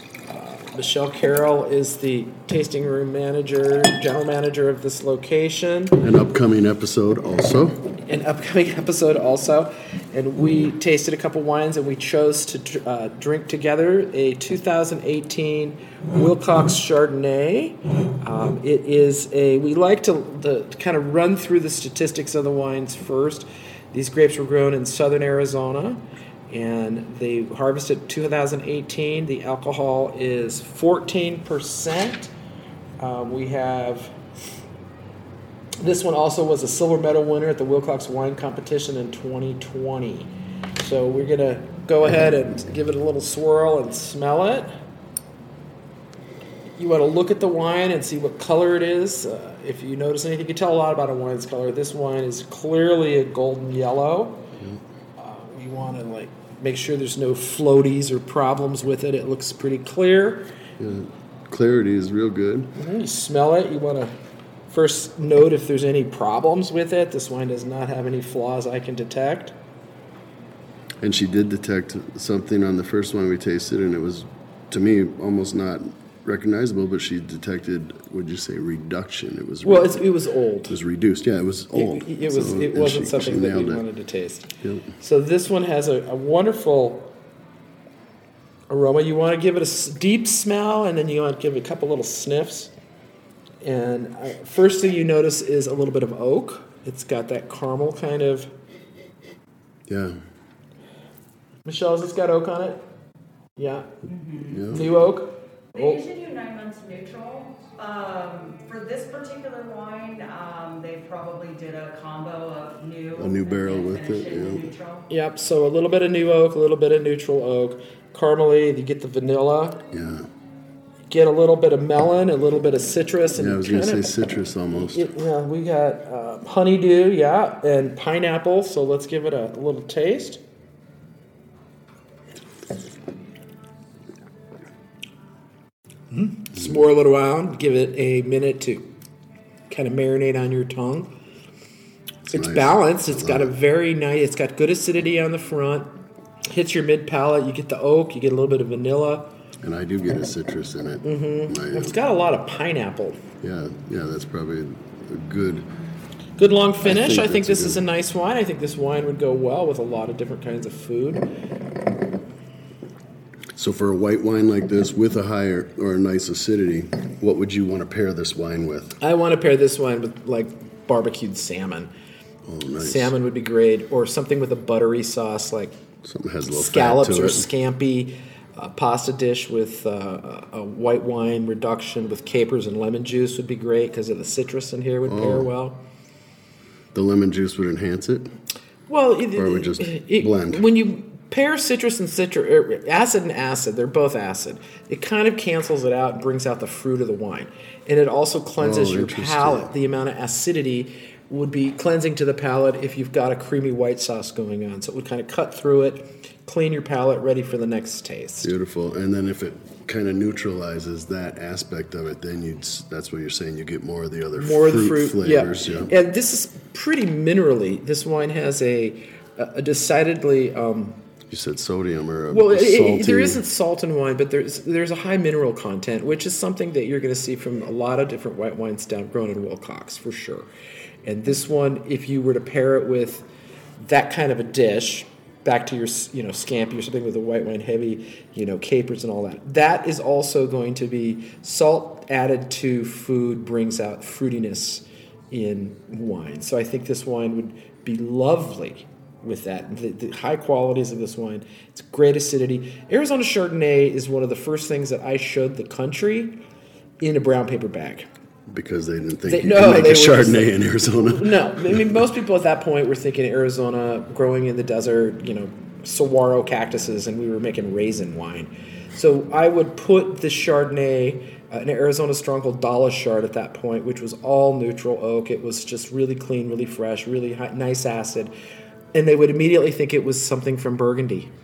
Uh, Michelle Carroll is the tasting room manager, general manager of this location. An upcoming episode also. An upcoming episode also. And we tasted a couple wines and we chose to uh, drink together a 2018 Willcox Chardonnay. Um, it is a, we like to, the, to kind of run through the statistics of the wines first. These grapes were grown in southern Arizona and they harvested 2018. The alcohol is 14%. Um, we have this one also was a silver medal winner at the Willcox Wine Competition in 2020. So we're gonna go ahead and give it a little swirl and smell it. You want to look at the wine and see what color it is. Uh, if you notice anything, you can tell a lot about a wine's color. This wine is clearly a golden yellow. Uh, you want to like make sure there's no floaties or problems with it. It looks pretty clear. Yeah. Clarity is real good. Mhm, You smell it. You want to first note if there's any problems with it. This wine does not have any flaws I can detect. And she did detect something on the first one we tasted, and it was, to me, almost not recognizable. But she detected, would you say, reduction? It was. Well, it's, it was old. it was reduced. Yeah, it was old. It, it was. So, it wasn't she- something she that we it. wanted to taste. Yep. So this one has a, a wonderful aroma. You want to give it a deep smell, and then you want to give it a couple little sniffs. And uh, first thing you notice is a little bit of oak. It's got that caramel kind of. Yeah. Michelle, has this got oak on it? Yeah. Yeah. New oak. They Oh. usually do nine months neutral. Um, for this particular wine, um, they probably did a combo of new. A new barrel with finish it, with yeah. Neutral. Yep. So a little bit of new oak, a little bit of neutral oak, caramely. You get the vanilla. Yeah. Get a little bit of melon, a little bit of citrus, and Yeah, I was going to say citrus almost. It, yeah, we got uh, honeydew, yeah, and pineapple. So let's give it a, little taste. Mm. Swirl it around. Give it a minute to kind of marinate on your tongue. It's nice. balanced. It's got a very nice. It's got good acidity on the front. Hits your mid palate. You get the oak. You get a little bit of vanilla. And I do get a citrus in it. Mm-hmm. It's got a lot of pineapple. yeah, yeah, that's probably a good. Good long finish. I think think, that's a this is a nice wine. I think this wine would go well with a lot of different kinds of food. So for a white wine like this with a higher or a nice acidity, what would you want to pair this wine with? I want to pair this wine with like barbecued salmon. Oh, nice. Salmon would be great, or something with a buttery sauce like Something has a little scallops or scampi. A pasta dish with uh, a white wine reduction with capers and lemon juice would be great because of the citrus in here would pair Oh. well. The lemon juice would enhance it. Well, it, Or it- just it- blend? When you pair citrus and citrus, er, acid and acid, they're both acid. It kind of cancels it out and brings out the fruit of the wine, and it also cleanses Oh, your palate. The amount of acidity would be cleansing to the palate if you've got a creamy white sauce going on. So it would kind of cut through it, clean your palate, ready for the next taste. Beautiful. And then if it kind of neutralizes that aspect of it, then you that's what you're saying. You get more of the other more fruit, of the fruit flavors. yeah. Yeah. and this is pretty minerally this wine has a a decidedly um, You said sodium or a well it, it- there isn't salt in wine but there's there's a high mineral content which is something that you're going to see from a lot of different white wines down grown in willcox for sure and this one if you were to pair it with that kind of a dish back to your you know scampi or something with a white wine heavy you know capers and all that. That is also going to be salt added to food brings out fruitiness in wine. So i think this wine would be lovely with that. The, the high qualities of this wine it's great acidity. Arizona chardonnay is one of the first things that i showed the country in a brown paper bag because they didn't think They- you no, could make they a were just Chardonnay in Arizona. no, I mean most people at that point were thinking Arizona, growing in the desert, you know, saguaro cactuses, and we were making raisin wine. So I would put the Chardonnay, uh, an Arizona stronghold Dala Chard at that point, which was all neutral oak. It was just really clean, really fresh, really high, nice acid, and they would immediately think it was something from Burgundy.